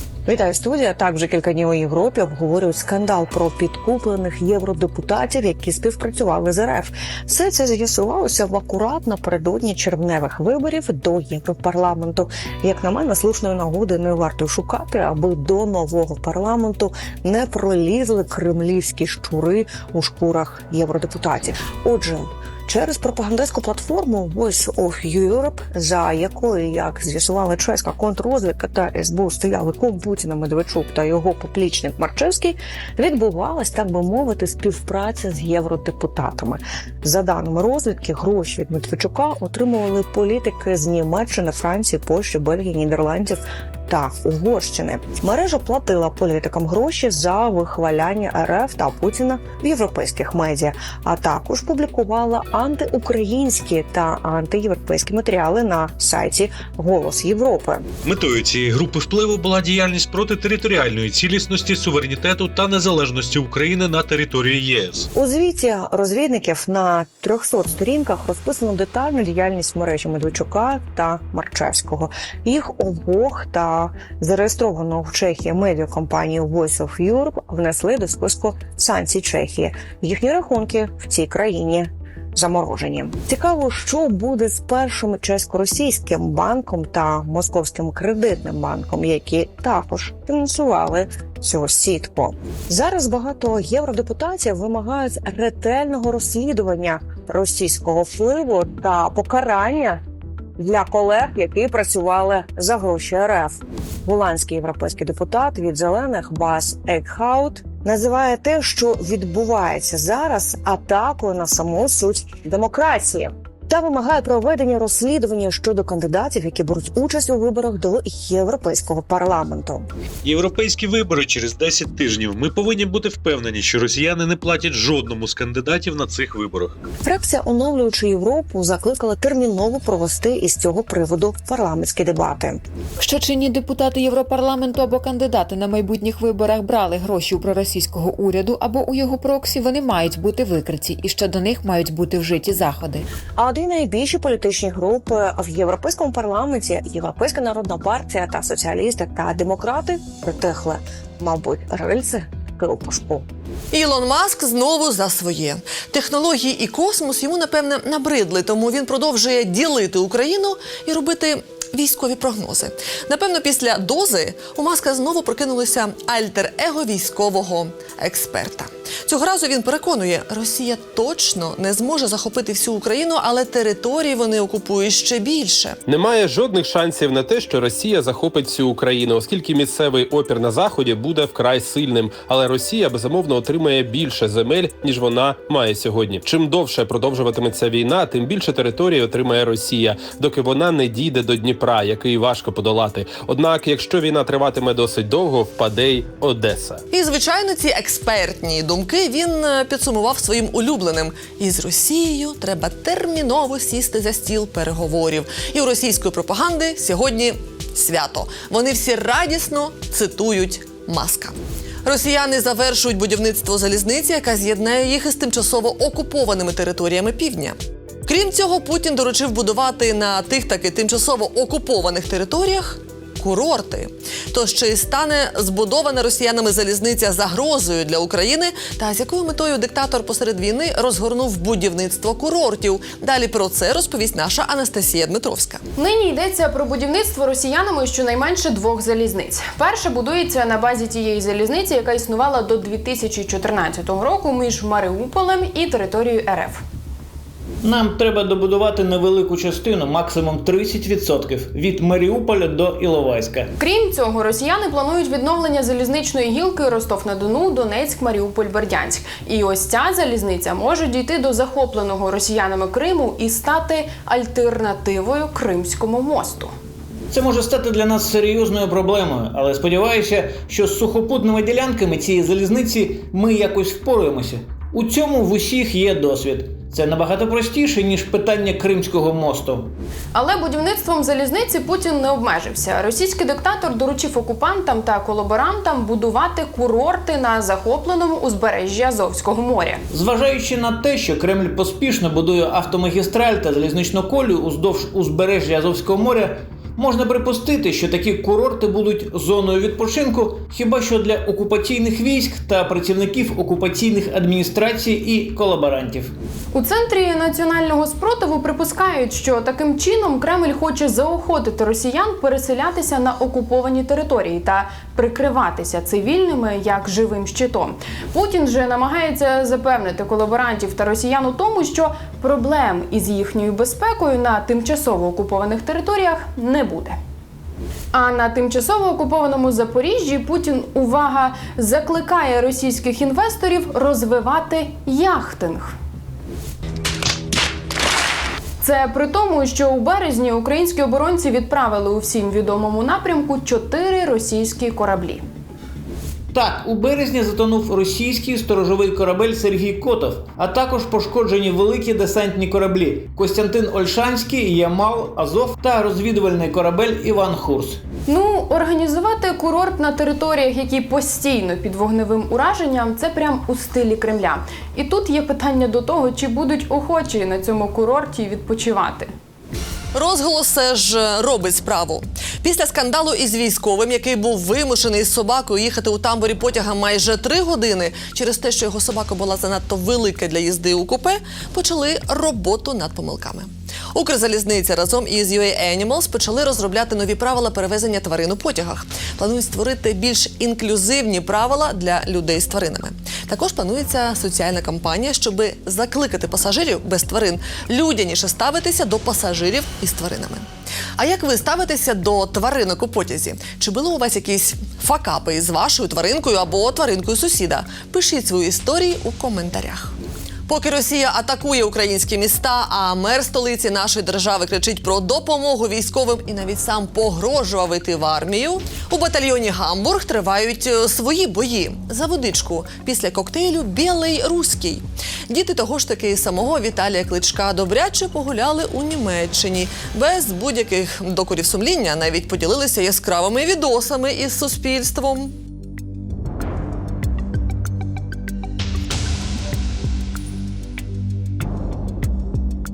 Вітаю студія. Так вже кілька днів у Європі обговорюють скандал про підкуплених євродепутатів, які співпрацювали з РФ. Все це з'ясувалося в акурат напередодні червневих виборів до Європарламенту. Як на мене, слушної нагоди не варто шукати, аби до нового парламенту не пролізли кремлівські щури у шкурах євродепутатів. Отже. Через пропагандистську платформу Voice of Europe, за якою, як з'ясувала чеська контррозвідка та СБУ стояли кум Путіна Медведчук та його поплічник Марчевський, відбувалась, так би мовити, співпраця з євродепутатами. За даними розвідки, гроші від Медведчука отримували політики з Німеччини, Франції, Польщі, Бельгії, Нідерландів. Та Угорщини мережа платила політикам гроші за вихваляння РФ та Путіна в європейських медіа, а також публікувала антиукраїнські та антиєвропейські матеріали на сайті Голос Європи. Метою цієї групи впливу була діяльність проти територіальної цілісності, суверенітету та незалежності України на території єС. У звіті розвідників на 300 сторінках розписано детальну діяльність мережі Медведчука та Марчевського. Їх обох та зареєстрованого в Чехії медіакомпанію Voice of Europe внесли до списку санкцій Чехії. Їхні рахунки в цій країні. Заморожені цікаво, що буде з першим чесько-російським банком та московським кредитним банком, які також фінансували цю сітку. Зараз багато євродепутатів вимагають ретельного розслідування російського впливу та покарання для колег, які працювали за гроші РФ. Голландський європейський депутат від зелених Бас Екхаут називає те, що відбувається зараз, атакою на саму суть демократії. Та вимагає проведення розслідування щодо кандидатів, які беруть участь у виборах до європейського парламенту. Європейські вибори через 10 тижнів. Ми повинні бути впевнені, що росіяни не платять жодному з кандидатів на цих виборах. Фракція, оновлюючи Європу, закликала терміново провести із цього приводу парламентські дебати. Що чинні депутати Європарламенту або кандидати на майбутніх виборах брали гроші у проросійського уряду або у його проксі, вони мають бути викриті, і що до них мають бути вжиті заходи. А Три найбільші політичні групи в європейському парламенті Європейська народна партія та соціалісти та демократи притихли, мабуть, рильці в. Ілон Маск знову за своє технології і космос йому напевне набридли, тому він продовжує ділити Україну і робити. Військові прогнози. Напевно, після дози у Маска знову прокинулося альтер-его військового експерта. Цього разу він переконує, Росія точно не зможе захопити всю Україну, але території вони окупують ще більше. Немає жодних шансів на те, що Росія захопить всю Україну, оскільки місцевий опір на заході буде вкрай сильним. Але Росія безумовно отримає більше земель ніж вона має сьогодні. Чим довше продовжуватиметься війна, тим більше території отримає Росія, доки вона не дійде до Дніпра, який важко подолати. Однак, якщо війна триватиме досить довго, впаде й Одеса. І звичайно, ці експертні думки він е, підсумував своїм улюбленим. І з Росією треба терміново сісти за стіл переговорів. І у російської пропаганди сьогодні свято. Вони всі радісно цитують маска. Росіяни завершують будівництво залізниці, яка з'єднає їх із тимчасово окупованими територіями півдня. Крім цього, Путін доручив будувати на тих таки тимчасово окупованих територіях курорти. Тож чи стане збудована росіянами залізниця загрозою для України? Та з якою метою диктатор посеред війни розгорнув будівництво курортів? Далі про це розповість наша Анастасія Дмитровська. Нині йдеться про будівництво росіянами щонайменше двох залізниць. Перша будується на базі тієї залізниці, яка існувала до 2014 року між Маріуполем і територією РФ. Нам треба добудувати невелику частину, максимум 30% від Маріуполя до Іловайська. Крім цього, росіяни планують відновлення залізничної гілки Ростов-на-Дону, Донецьк, Маріуполь, Бердянськ. І ось ця залізниця може дійти до захопленого росіянами Криму і стати альтернативою Кримському мосту. Це може стати для нас серйозною проблемою, але сподіваюся, що з сухопутними ділянками цієї залізниці ми якось впораємося. У цьому в усіх є досвід. Це набагато простіше ніж питання Кримського мосту. Але будівництвом залізниці Путін не обмежився. Російський диктатор доручив окупантам та колаборантам будувати курорти на захопленому узбережжі Азовського моря. Зважаючи на те, що Кремль поспішно будує автомагістраль та залізничну колію уздовж узбережжя Азовського моря, можна припустити, що такі курорти будуть зоною відпочинку хіба що для окупаційних військ та працівників окупаційних адміністрацій і колаборантів. У центрі національного спротиву припускають, що таким чином Кремль хоче заохотити росіян переселятися на окуповані території та прикриватися цивільними як живим щитом. Путін же намагається запевнити колаборантів та росіян у тому, що проблем із їхньою безпекою на тимчасово окупованих територіях не буде. А на тимчасово окупованому Запоріжжі Путін увага закликає російських інвесторів розвивати яхтинг. Це при тому, що у березні українські оборонці відправили у всім відомому напрямку чотири російські кораблі. Так, у березні затонув російський сторожовий корабель Сергій Котов, а також пошкоджені великі десантні кораблі Костянтин Ольшанський, Ямал, Азов та розвідувальний корабель Іван Хурс. Ну, організувати курорт на територіях, які постійно під вогневим ураженням, це прям у стилі Кремля. І тут є питання до того, чи будуть охочі на цьому курорті відпочивати. Розголос ж робить справу. Після скандалу із військовим, який був вимушений з собакою їхати у тамбурі потяга майже три години, через те, що його собака була занадто велика для їзди у купе, почали роботу над помилками. Укрзалізниця разом із UA Animals почали розробляти нові правила перевезення тварин у потягах. Планують створити більш інклюзивні правила для людей з тваринами. Також планується соціальна кампанія, щоб закликати пасажирів без тварин людяніше ставитися до пасажирів із тваринами. А як ви ставитеся до тваринок у потязі? Чи були у вас якісь факапи із вашою тваринкою або тваринкою сусіда? Пишіть свої історії у коментарях. Поки Росія атакує українські міста, а мер столиці нашої держави кричить про допомогу військовим і навіть сам погрожував йти в армію. У батальйоні Гамбург тривають е, свої бої за водичку після коктейлю Білий Руський. Діти того ж таки самого Віталія Кличка добряче погуляли у Німеччині без будь-яких докорів сумління, навіть поділилися яскравими відосами із суспільством.